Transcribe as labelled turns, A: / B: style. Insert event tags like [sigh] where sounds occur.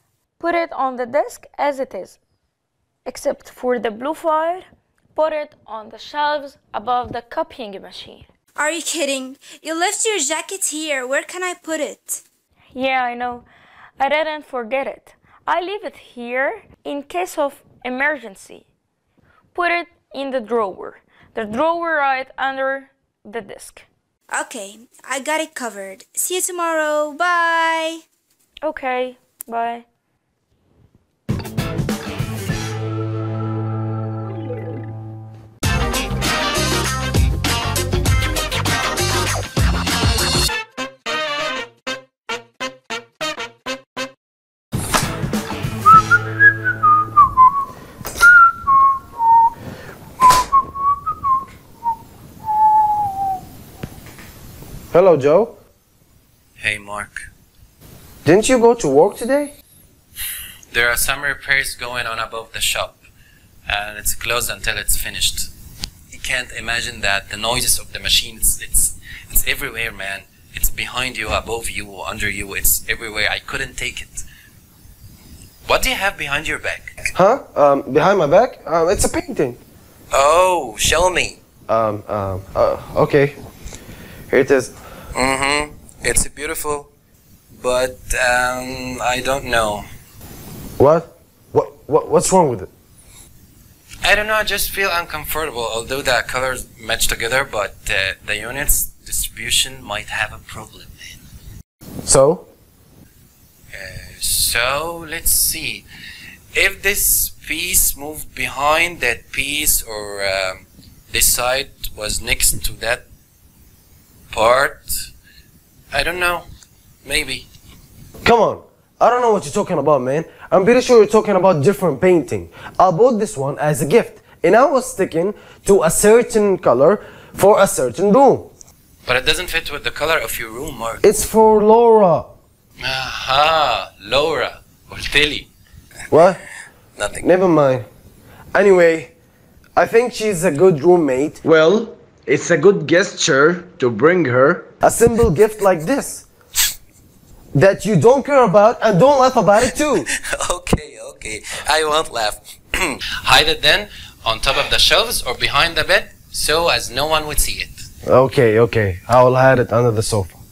A: Put it on the desk as it is. Except for the blue file, put it on the shelves above the copying machine.
B: Are you kidding? You left your jacket here. Where can I put it?
A: Yeah, I know. I didn't forget it. I leave it here in case of emergency. Put it in the drawer. The drawer right under the desk.
B: Okay, I got it covered. See you tomorrow. Bye.
A: Okay, bye.
C: Hello, Joe.
D: Hey, Mark.
C: Didn't you go to work today?
D: There are some repairs going on above the shop, and it's closed until it's finished. You can't imagine that the noises of the machines, it's, it's everywhere, man. It's behind you, above you, under you, it's everywhere. I couldn't take it. What do you have behind your back?
C: Huh? Um, behind my back? Um, it's a painting.
D: Oh, show me.
C: Um, um, uh, okay. Here it is.
D: Mm-hmm. It's beautiful, but um, I don't know.
C: What? What? What? What's wrong with it?
D: I don't know. I just feel uncomfortable. Although the colors match together, but uh, the units distribution might have a problem.
C: So?
D: Uh, so let's see. If this piece moved behind that piece, or um, this side was next to that part, I don't know. Maybe.
C: Come on. I don't know what you're talking about, man. I'm pretty sure you're talking about different painting. I bought this one as a gift, and I was sticking to a certain color for a certain room.
D: But it doesn't fit with the color of your room, Mark.
C: It's for Laura.
D: Aha, Laura or Tilly.
C: What?
D: Nothing.
C: Never mind. Anyway, I think she's a good roommate.
E: Well, it's a good gesture to bring her.
C: A simple gift like this that you don't care about and don't laugh about it too. [laughs]
D: okay, okay. I won't laugh. [clears throat] Hide it then on top of the shelves or behind the bed so as no one would see it.
C: Okay, okay. I will hide it under the sofa.